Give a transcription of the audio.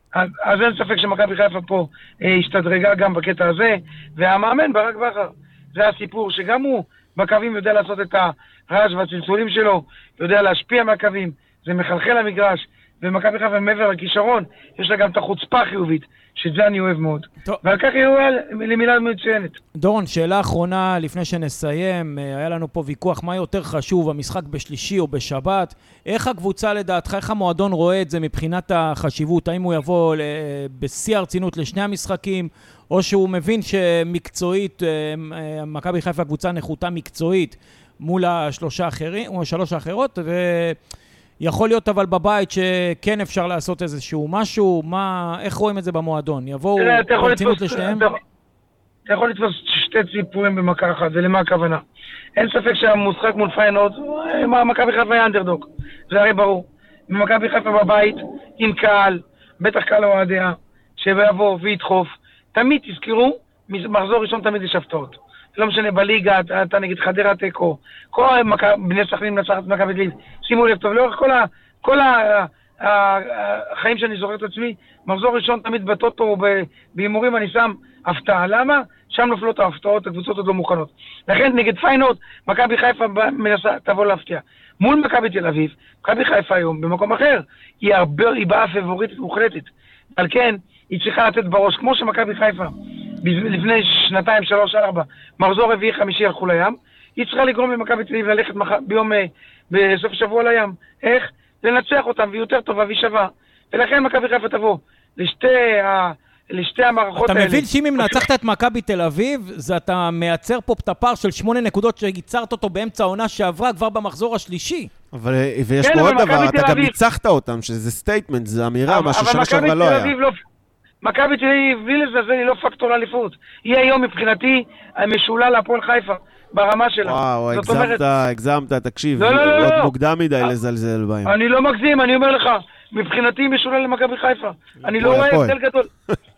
אז, אז אין ספק שמכבי חיפה פה אה, השתדרגה גם בקטע הזה, והמאמן ברק בכר, זה הסיפור, שגם הוא בקווים יודע לעשות את הרעש והצלצולים שלו, יודע להשפיע מהקווים, זה מחלחל למגרש, ומכבי חיפה מעבר לכישרון, יש לה גם את החוצפה החיובית, שאת זה אני אוהב מאוד. טוב. ועל כך היא ראויה למילה מצוינת. דורון, שאלה אחרונה לפני שנסיים. אה, היה לנו פה ויכוח מה יותר חשוב, המשחק בשלישי או בשבת. איך הקבוצה לדעתך, איך המועדון רואה את זה מבחינת החשיבות? האם הוא יבוא בשיא הרצינות לשני המשחקים, או שהוא מבין שמקצועית, אה, אה, מכבי חיפה קבוצה נחותה מקצועית מול השלושה האחרים, או השלוש האחרות, ו... יכול להיות אבל בבית שכן אפשר לעשות איזשהו משהו, מה, איך רואים את זה במועדון? יבואו ברצינות לשניהם? אתה יכול לתפוס שתי ציפורים במכה אחת, ולמה הכוונה? אין ספק שהמשחק מול פיינורד, מכבי חיפה היה אנדרדוג, זה הרי ברור. מכבי חיפה בבית, עם קהל, בטח קהל אוהדיה, שיבוא וידחוף. תמיד תזכרו, מחזור ראשון תמיד יש הפתעות. לא משנה, בליגה, אתה, אתה נגיד חדרה תיקו, כל בני סכנין מנצחת מכבי תל אביב, שימו לב טוב, לאורך כל, ה, כל ה, החיים שאני זוכר את עצמי, מחזור ראשון תמיד בטוטו בהימורים אני שם הפתעה. למה? שם נופלות ההפתעות, הקבוצות עוד לא מוכנות. לכן נגד פיינורד, מכבי חיפה מנסה, תבוא להפתיע. מול מכבי תל אביב, מכבי חיפה היום במקום אחר, היא הרבה, היא באה פבוריטית מוחלטת. על כן, היא צריכה לתת בראש, כמו שמכבי חיפה לפני שנתיים, שלוש, ארבע, מחזור רביעי, חמישי הלכו לים, היא צריכה לגרום למכבי תל אביב ללכת מח... ביום, אה, בסוף השבוע לים. איך? לנצח אותם, והיא יותר טובה והיא שווה. ולכן מכבי חיפה תבוא לשתי, ה... לשתי המערכות אתה האלה. אתה מבין שאם אם נצחת את מכבי תל אביב, זה אתה מייצר פה את הפער של שמונה נקודות שייצרת אותו באמצע העונה שעברה כבר במחזור השלישי. אבל, ויש כן, פה עוד דבר, אתה גם ניצחת אותם, שזה סטייטמנט, זה אמירה, מה ששנה שעברה לא היה. לא... מכבי תל אביב, בלי לזלזל, היא לא פקטור אליפות. היא היום מבחינתי משולה להפועל חיפה, ברמה שלה. וואו, הגזמת, אומרת... הגזמת, תקשיב, לא, לא, לא, עוד לא. מוקדם מדי אה, לזלזל בהם. אני לא מגזים, אני אומר לך, מבחינתי היא משולה למכבי חיפה. אני לא רואה הבדל גדול.